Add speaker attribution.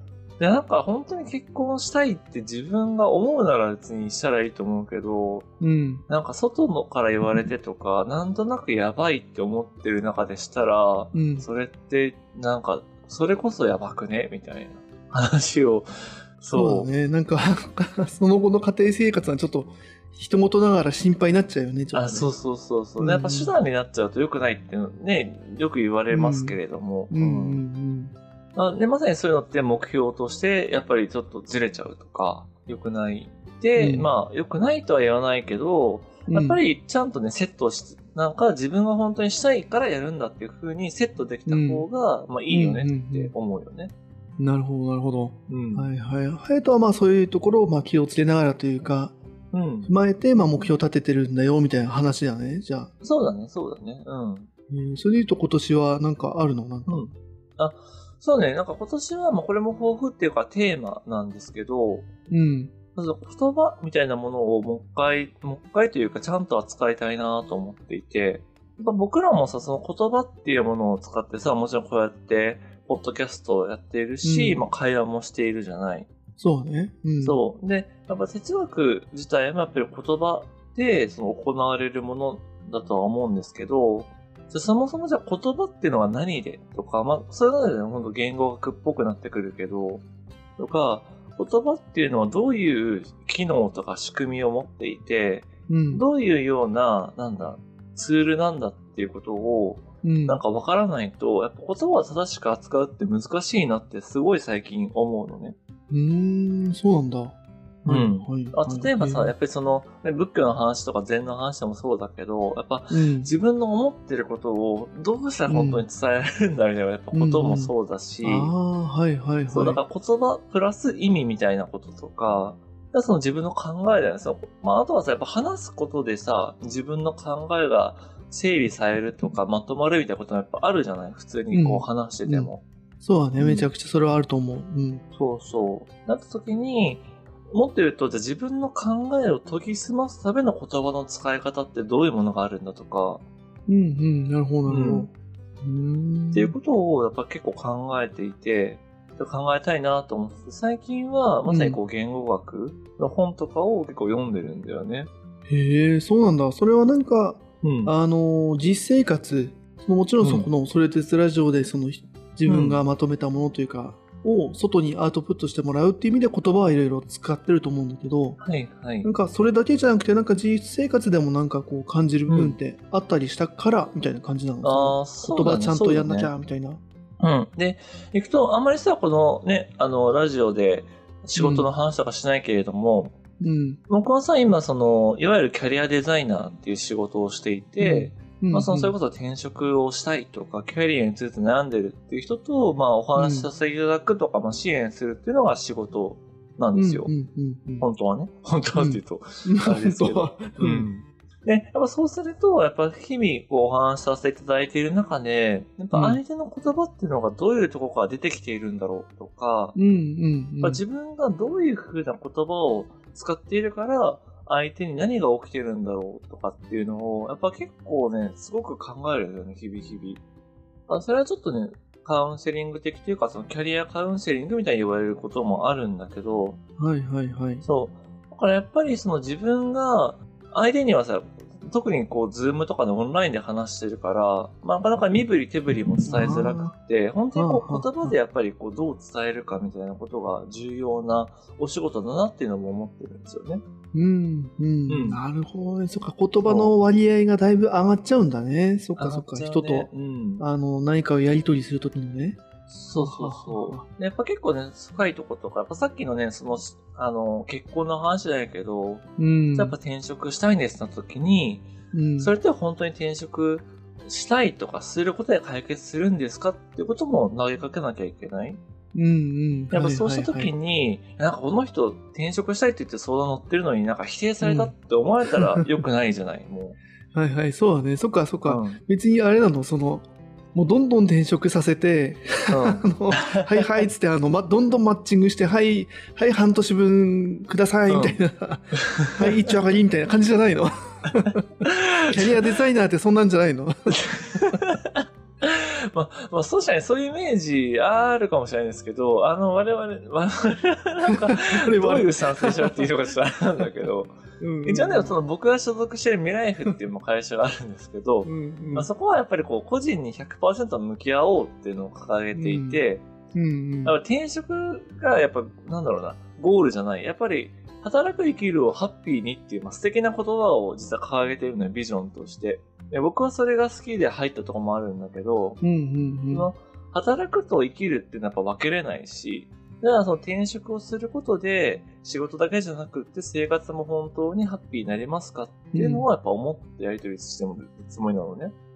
Speaker 1: でなんか本当に結婚したいって自分が思うなら別にしたらいいと思うけど、
Speaker 2: うん
Speaker 1: なんか外のから言われてとか、なんとなくやばいって思ってる中でしたら、
Speaker 2: うん、
Speaker 1: それってなんか、それこそやばくねみたいな話を、
Speaker 2: そうだねなんか その後の家庭生活はちょっと人事ながら心配になっちゃうよねちょっとね
Speaker 1: あそうそうそうそう、
Speaker 2: うん
Speaker 1: やっぱ手段になっちゃうと良くないってねよく言われますけれども、
Speaker 2: うんうん
Speaker 1: あでまさにそういうのって目標としてやっぱりちょっとずれちゃうとか良くないで、
Speaker 2: うん
Speaker 1: まあ良くないとは言わないけど
Speaker 2: うん
Speaker 1: やっぱりちゃんとねセットしなんか自分が本当にしたいからやるんだっていう風にセットできた方が、まあいいよねって思うよね。
Speaker 2: なるほどなるほど、
Speaker 1: うん
Speaker 2: はいはい隼人はまあそういうところをまあ気をつけながらというか
Speaker 1: うん
Speaker 2: 踏まえてまあ目標を立ててるんだよみたいな話だねじゃあ、
Speaker 1: そうだねそうだねうん。
Speaker 2: えーそれで言うと今年はなんかあるのなんか、
Speaker 1: うん。あ、そうね。なんか今年は、まあこれも抱負っていうかテーマなんですけ
Speaker 2: う
Speaker 1: ど、
Speaker 2: ん、
Speaker 1: まず言葉みたいなものをもう一回、もう一回というかちゃんと扱いたいなと思っていて、やっぱ僕らもさ、その言葉っていうものを使ってさ、もちろんこうやって、ポッドキャストをやっているし、
Speaker 2: うん
Speaker 1: まあ会話もしているじゃない。
Speaker 2: そうね、うん、
Speaker 1: そう。で、やっぱ哲学自体もやっぱり言葉でその行われるものだとは思うんですけど、じゃあそもそもじゃあ言葉っていうのは何でとか、まあ、それぞれの本当言語学っぽくなってくるけど、とか、言葉っていうのはどういう機能とか仕組みを持っていて、
Speaker 2: うん、
Speaker 1: どういうような、なんだ、ツールなんだっていうことを、
Speaker 2: うん
Speaker 1: なんかわからないと、やっぱ言葉を正しく扱うって難しいなってすごい最近思うのね。
Speaker 2: うーん、そうなんだ。
Speaker 1: うん
Speaker 2: はいはい
Speaker 1: あ例えばさ、
Speaker 2: はい
Speaker 1: やっぱりその、ね仏教の話とか禅の話でもそうだけど、やっぱ
Speaker 2: うん、
Speaker 1: 自分の思ってることをどうしたら本当に伝えられるんだみたいな、やっぱこともそうだし、
Speaker 2: ああ、はいはいはい。
Speaker 1: そう、だから言葉プラス意味みたいなこととか、その自分の考えだよね。そのまあ、あとはさ、やっぱ話すことでさ、自分の考えが整理されるとか、まとまるみたいなこともやっぱあるじゃない普通にこう話してても。
Speaker 2: そうだね、
Speaker 1: うん
Speaker 2: めちゃくちゃそれはあると思う。うん。
Speaker 1: そうそう。なった時に、もっと言うと、じゃあ自分の考えを研ぎ澄ますための言葉の使い方ってどういうものがあるんだとか、
Speaker 2: うんうん、なるほど、なるほど。うーん。
Speaker 1: っていうことをやっぱ結構考えていて、考えたいなと思ってて、最近はまさにこう言語学の本とかを結構読んでるんだよね。
Speaker 2: へえ、そうなんだ。それはなんか、
Speaker 1: うん。
Speaker 2: あの実生活そのもちろんそこの「それ鉄ラジオ」でその自分がまとめたものというか、を外にアウトプットしてもらうっていう意味で言葉はいろいろ使ってると思うんだけど
Speaker 1: はいはい
Speaker 2: な。んかそれだけじゃなくてなんか実生活でもなんかこう感じる部分ってあったりしたからみたいな感じなの、
Speaker 1: ああ、そう
Speaker 2: 言
Speaker 1: だ
Speaker 2: 葉
Speaker 1: ね
Speaker 2: ちゃんとやんなき
Speaker 1: そうだね
Speaker 2: ゃみたいな。
Speaker 1: うん。で、行くと、あんまりさ、このね、あの、ラジオで仕事の話とかしないけれども、
Speaker 2: うん
Speaker 1: 僕はさ、今、その、いわゆるキャリアデザイナーっていう仕事をしていて、
Speaker 2: うん
Speaker 1: まあ、その、それ
Speaker 2: こ
Speaker 1: こそ転職をしたいとか、キャリアについて悩んでるっていう人と、まあ、お話しさせていただくとか、まあ、支援するっていうのが仕事なんですよ。
Speaker 2: うんうんうん
Speaker 1: 本当はね。本当はっていうと、
Speaker 2: うん、
Speaker 1: あれですけど
Speaker 2: うん
Speaker 1: で、やっぱそうすると、やっぱ日々こうお話しさせていただいている中で、やっぱ相手の言葉っていうのがどういうところから出てきているんだろうとか、
Speaker 2: うんうんうん
Speaker 1: やっぱ自分がどういう風な言葉を使っているから、相手に何が起きてるんだろうとかっていうのを、やっぱ結構ね、すごく考えるんだよね、日々日々。あそれはちょっとね、カウンセリング的というか、そのキャリアカウンセリングみたいに言われることもあるんだけど、
Speaker 2: はいはいはい。
Speaker 1: そう。だからやっぱりその自分が、相手にはさ、特にこう、ズームとかでオンラインで話してるから、まあなかなか身振り手振りも伝えづらくって、本当にこ
Speaker 2: うんう
Speaker 1: うん言葉でやっぱりこう、どう伝えるかみたいなことが重要なお仕事だなっていうのも思ってるんですよね。
Speaker 2: うんうん。
Speaker 1: ん
Speaker 2: なるほどね。そっか、言葉の割合がだいぶ上がっちゃうんだね。そっかそっか、
Speaker 1: あ
Speaker 2: 人と、
Speaker 1: うん。
Speaker 2: あの、何かをやり取りするときにね。
Speaker 1: そうそう
Speaker 2: はは
Speaker 1: そう。でやっぱ結構ね、深いとことか、やっぱさっきのね、その、あの、結婚の話じゃないけど、
Speaker 2: うん。
Speaker 1: やっぱ転職したいんですな時に、
Speaker 2: うん、
Speaker 1: それって本当に転職したいとかすることで解決するんですかっていうことも投げかけなきゃいけない。
Speaker 2: うんうん。
Speaker 1: やっぱそうした
Speaker 2: に、
Speaker 1: 時に、なんかこの人転職したいって言って相談乗ってるのになんか否定されたって思われ たら良くないじゃない、も
Speaker 2: はいはい、そうだね。そっかそっ
Speaker 1: う。
Speaker 2: か、
Speaker 1: うん
Speaker 2: 別にあれなの、その、もうどんどん転職させて、
Speaker 1: うん
Speaker 2: あ の、はいはいっつって、あの、ま、どんどんマッチングして、はい、はい半年分ください、みたいな、はい一丁上がり、みたいな感じじゃない のキャリアデザイナーってそんなんじゃないの
Speaker 1: まあ、まあ、そうしたね、そういうイメージあるかもしれないですけど、あの、我々、我々な んか、
Speaker 2: れ
Speaker 1: どういう賛成しようっていうのがちょっとあれなんだけど、
Speaker 2: うん
Speaker 1: 一応ね、その僕が所属してるミライフっていう会社があるんですけど、
Speaker 2: うんうん
Speaker 1: まあ、そこはやっぱりこう個人に100%向き合おうっていうのを掲げていて、
Speaker 2: うんうん
Speaker 1: だから転職がやっぱなんだろうなゴールじゃないやっぱり働く生きるをハッピーにっていう、まあ、素敵な言葉を実は掲げているのよビジョンとしてで僕はそれが好きで入ったとこもあるんだけど、
Speaker 2: うん
Speaker 1: そ
Speaker 2: うんうん
Speaker 1: の働くと生きるっていうのはやっぱ分けれないしだからその転職をすることで仕事だけじゃなくって生活も本当にハッピーになりますかっていうのをやっぱ思ってやり取りしてもるつもりなのね。